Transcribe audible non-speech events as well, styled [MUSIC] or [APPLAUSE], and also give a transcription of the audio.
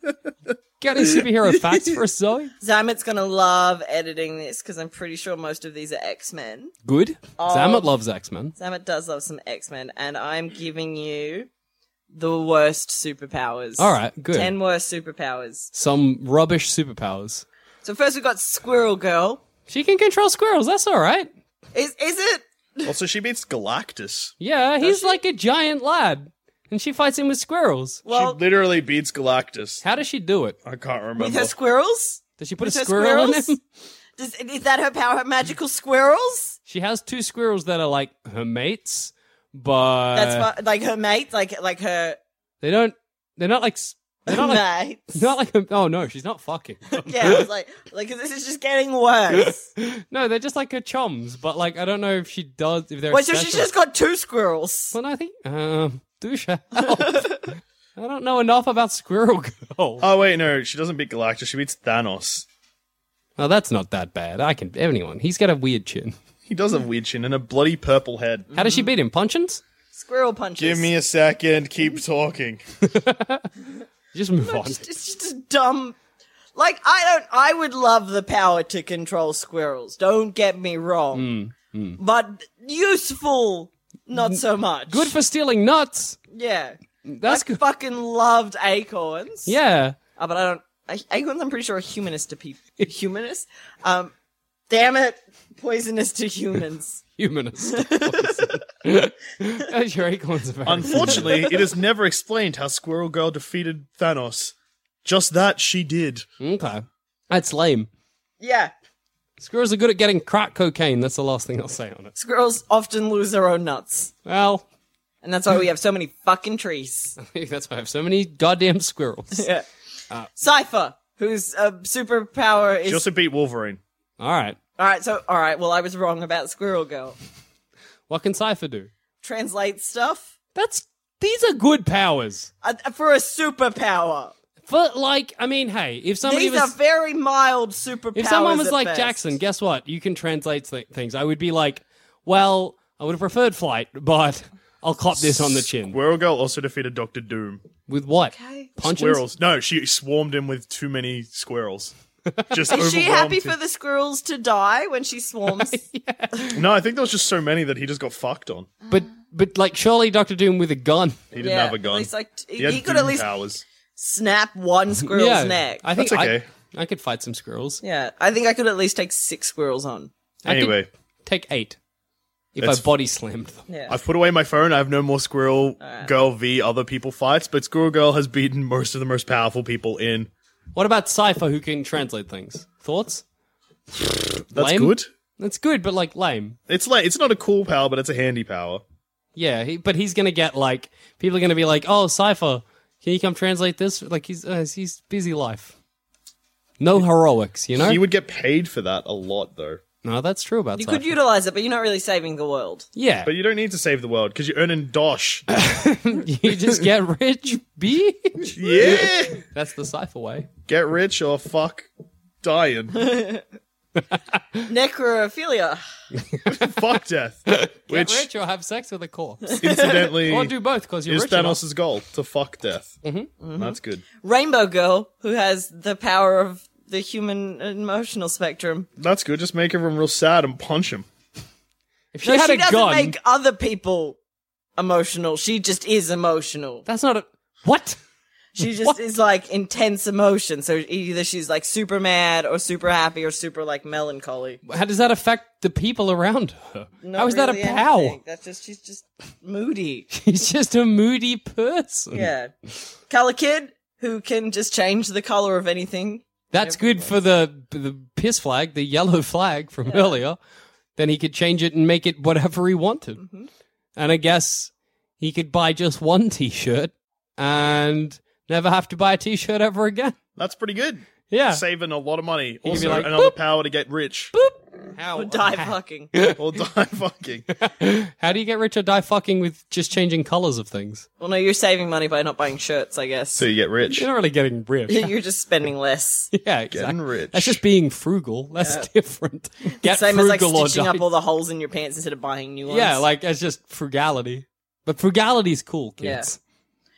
Got any superhero facts for us, Zoe? Zamet's gonna love editing this because I'm pretty sure most of these are X Men. Good. Zamet loves X Men. Zamet does love some X Men, and I'm giving you the worst superpowers. All right, good. Ten worst superpowers. Some rubbish superpowers. So first we've got Squirrel Girl. She can control squirrels. That's all right. Is is it? Also, she beats Galactus. Yeah, he's like a giant lad, and she fights him with squirrels. Well, she literally beats Galactus. How does she do it? I can't with remember. her squirrels? Does she put With a her squirrel in squirrels? him? [LAUGHS] Does, is that her power? Her magical squirrels? She has two squirrels that are like her mates, but That's what, like her mate, like like her they don't. They're not like. s- They're not [LAUGHS] like mate. Not like a, oh no, she's not fucking. [LAUGHS] yeah, I was like, like this is just getting worse. no, they're just like her chums. But like, I don't know if she does. If they're Wait, so special. she's just got two squirrels. Well, no, I think um, [LAUGHS] Dusha. I don't know enough about Squirrel [LAUGHS] Girl. oh, wait, no. She doesn't beat Galactus. She beats Thanos. no, that's not that bad. I can anyone. He's got a weird chin. He does have weird chin and a bloody purple head. How does she Mm-hmm. beat him? Punchins? Squirrel punches. Give me a second. Keep talking. Just move on. It's it's just a dumb. Like I don't. I would love the power to control squirrels. Don't get me wrong. Mm, But useful, not so much. Good for stealing nuts. yeah. That's I good. fucking loved acorns. Yeah. Uh, but I don't. I, acorns, I'm pretty sure are humanist [LAUGHS] to people. humanist. Um, damn it, poisonous to humans. [LAUGHS] Humanist. [LAUGHS] That's your acorns about. Unfortunately, it is never explained how Squirrel Girl defeated Thanos. Just that she did. okay. That's lame. yeah, Squirrels are good at getting crack cocaine. That's the last thing I'll say on it. squirrels often lose their own nuts, Well, [LAUGHS] and that's why we have so many fucking trees. That's why I have so many goddamn [LAUGHS] squirrels. Yeah. Cypher, whose uh, superpower is. She also beat Wolverine. All right. Alright, so, alright, well, I was wrong about Squirrel Girl. What can Cypher do? Translate stuff? That's these are good powers. Uh, for a superpower. But like, I mean, hey, if somebody These are was very mild superpowers. if someone was at like best. Jackson, guess what? You can translate th- things. I would be like, well, I would have preferred flight, [LAUGHS] but I'll cop this on the chin Squirrel Girl also defeated Doctor Doom. with what? Okay. Punches. Squirrels. No, she swarmed him with too [LAUGHS] many squirrels. Just Is she overwhelmed happy him. for the squirrels to die when she [LAUGHS] swarms? No, I think there was just so many that he just got fucked on. But but like, surely Doctor Doom with a gun. He didn't Yeah, have a gun. at least, like, t- he had he could Doom at least- powers. Snap one squirrel's [LAUGHS] yeah, neck. I think That's I- okay. I, could fight some squirrels. yeah, I think I could at least take six squirrels on. I could Anyway, take eight if That's- I body slammed them. Yeah. I've put away my phone. I have no more Squirrel Girl v other people fights, but Squirrel Girl has beaten most of the most powerful people in. What about Cypher who can translate things? Thoughts? That's Lame? good. That's good, but like lame. It's like it's not a cool power, but it's a handy power. Yeah, he, but he's gonna get like people are gonna be like, "Oh, Cipher, can you come translate this?" Like he's uh, he's busy life. No heroics, you know. He would get paid for that a lot, though. no, that's true about You Cypher. could utilize it, but you're not really saving the world. yeah, But you don't need to save the world because you're earning [LAUGHS] dosh. you just [LAUGHS] get rich, bitch. yeah, That's the Cipher way. get rich or fuck [LAUGHS] dying. Necrophilia. fuck death. Get Which rich or have sex with a corpse, incidentally or do both because you're is rich. enough. Thanos' goal to fuck death. Mm-hmm. That's good. Rainbow Girl, who has the power of the human emotional spectrum. That's good. Just make everyone real sad and punch him. If she No, had she a doesn't gun, make other people emotional. She just is emotional. that's not a what. She just is like intense emotion. So either she's like super mad or super happy or super like melancholy. How does that affect the people around her? Not How is that a really pow? anything. That's just she's just moody. [LAUGHS] He's just a moody person. Yeah. Color kid who can just change the color of anything. That's good for the the piss flag, the yellow flag from earlier. Then he could change it and make it whatever he wanted. Mm-hmm. And I guess he could buy just one T-shirt and never have to buy a T-shirt ever again. That's pretty good. Yeah. Saving a lot of money. be Also, like, another boop. power to get rich How Or die fucking. or die [LAUGHS] fucking. How do you get rich or die fucking with just changing colors of things? Well, no, you're saving money by not buying shirts, I guess. So you get rich. You're not really getting rich. [LAUGHS] You're just spending less. [LAUGHS] yeah, Getting exactly. rich. That's just being frugal. That's [LAUGHS] different. Get Same as like frugal or stitching die. up all the holes in your pants instead of buying new ones. Yeah, like it's just frugality. But frugality's cool, kids.